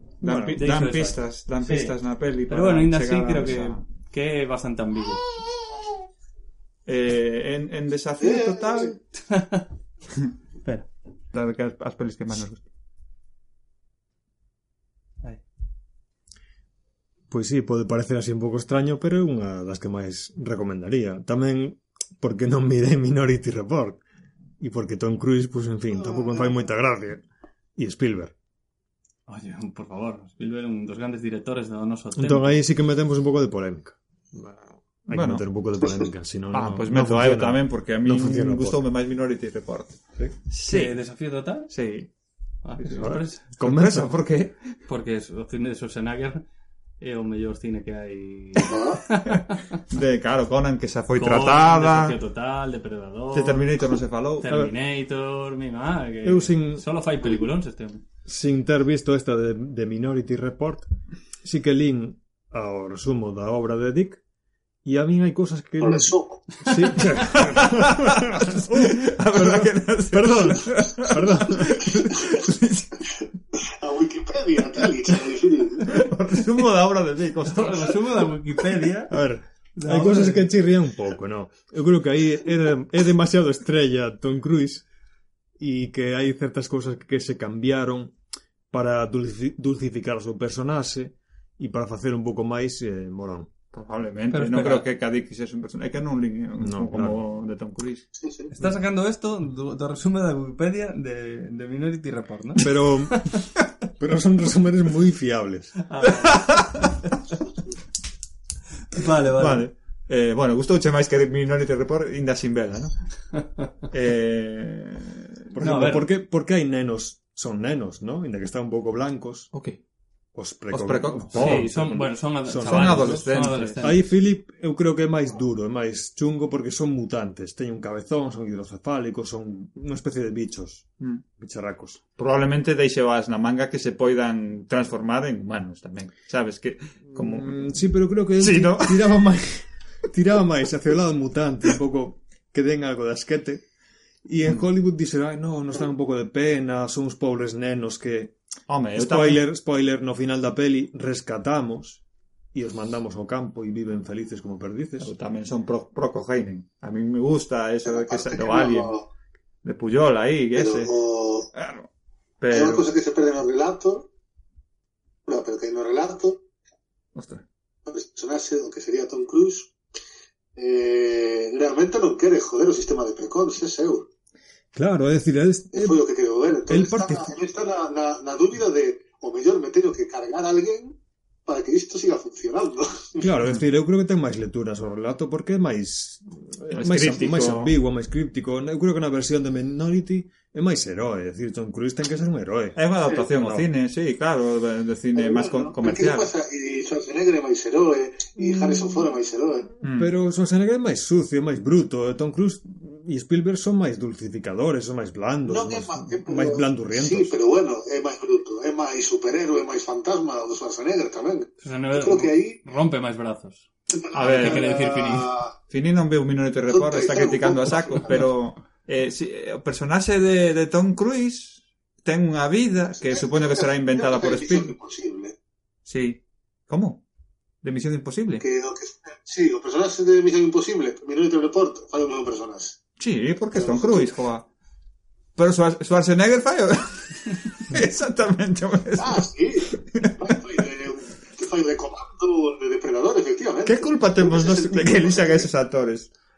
Dan, bueno, dan pistas, dan pistas na peli. Pero bueno, ainda así creo que, esa... que é bastante ambiguo. Eh, en, en desafío total... Espera. as pelis que máis nos gustan. Pois sí, pode parecer así un pouco extraño, pero é unha das que máis recomendaría. Tamén porque non mirei Minority Report e porque Tom Cruise, pois en fin, tampouco me fai ah. moita gracia. E Spielberg. Oye, por favor, Spielberg é un dos grandes directores do noso tempo. Entón aí sí que metemos un pouco de polémica. Hai bueno. que meter un pouco de polémica, si non Ah, pois pues no, meto aí tamén porque a mí no pois. gustoume máis Minority Report. Sí, sí. desafío total? Sí. Ah, sorpresa. Sorpresa, por que? Porque o cine de Schwarzenegger É o mellor cine que hai. De, claro, Conan que xa foi Conan, tratada. Conan, Total, Depredador. De Terminator non se falou. Terminator, mi má que Eu sin... Solo fai peliculóns este homem Sin ter visto esta de, de Minority Report Si que lín ao resumo da obra de Dick E a min hai cousas que... O resumo. Sí. a verdad que... Perdón, perdón. Wikipedia, tal y. O resumo da obra de Dick, Austen. Resumo da Wikipedia. A ver, hai cosas que chirrían un pouco, non? Eu creo que aí é, de, é demasiado estrella Tom Cruise e que hai certas cousas que se cambiaron para dulci, dulcificar o seu personaxe e para facer un pouco máis eh, morón. Probablemente, pero no creo que Cadí quixese un personaje, é que non lín no, como claro. de Tom Cruise. Sí, sí. Está sacando esto, do, do resume da Wikipedia de, de Minority Report, ¿no? Pero pero son resúmenes moi fiables. Ah, vale, vale. vale. Eh, bueno, gustouche máis que Minority Report inda sin vela, ¿no? eh, por exemplo, no, por que por que hai nenos son nenos, ¿no? Inda que están un pouco blancos. Okay. Os, preco... os precocos. Sí, son, bueno, son, ad son, chavales, son adolescentes. Son adolescentes. Aí Philip eu creo que é máis duro, é máis chungo porque son mutantes, teñen un cabezón, son hidrocefálicos, son unha especie de bichos, mm. bicharracos. Probablemente deixe as na manga que se poidan transformar en humanos tamén, sabes que como mm, Sí, pero creo que sí, ¿no? tiraba máis tiraba máis hacia o lado mutante, un pouco que den algo de asquete. E en mm. Hollywood dixeron, no, nos dan un pouco de pena, son uns pobres nenos que Home, spoiler, spoiler, no final da peli rescatamos e os mandamos ao campo e viven felices como perdices. eu tamén son pro, pro Coheinen. A mí me gusta eso de que Aparte se no- de Puyol aí, que Pero, ese. o- Claro. unha Pero, cosa que se perde no relato, no, pero que no relato, ostras. o personaxe do que sería Tom Cruise, eh, realmente non quere joder o sistema de precons, é seu. Claro, é dicir, el, el, foi o que quedou ver. Entón, el parte... está, na, está na, na, na dúbida de o mellor me teño que cargar a alguén para que isto siga funcionando. Claro, é dicir, eu creo que ten máis lecturas o relato porque é máis máis, máis, críptico. máis ambiguo, máis críptico. Eu creo que na versión de Minority é máis herói, é dicir, Tom Cruise ten que ser un herói. É unha adaptación ao cine, sí, claro, de cine máis bueno, comercial. Que pasa? E Schwarzenegger é máis herói, e mm. Harrison Ford é máis herói. Mm. Pero Schwarzenegger é máis sucio, é máis bruto, e Tom Cruise e Spielberg son máis dulcificadores, son máis blandos, non, máis, é máis, máis blandurrientos. Sí, pero bueno, é máis bruto, é máis superhéroe, é máis fantasma do Schwarzenegger tamén. Schwarzenegger creo que aí rompe máis brazos. Ah, a ver, que quere decir Fini? Ah, Fini non veu Minority Report, está criticando a saco, pero eh, si, eh, o personaxe de, de Tom Cruise ten unha vida que supoño que será inventada por Spielberg. Sí. Como? De Misión Imposible? Que, o que, sí, o personaxe de Misión Imposible, Minority Report, fai o mesmo personaxe. Sí, porque es Tom Cruise, joa. Pero Schwar- Schwarzenegger fai o... Exactamente o mesmo. Ah, sí. Fai, fai de comando de depredador, efectivamente. Que culpa temos nos de que elixan a esos actores?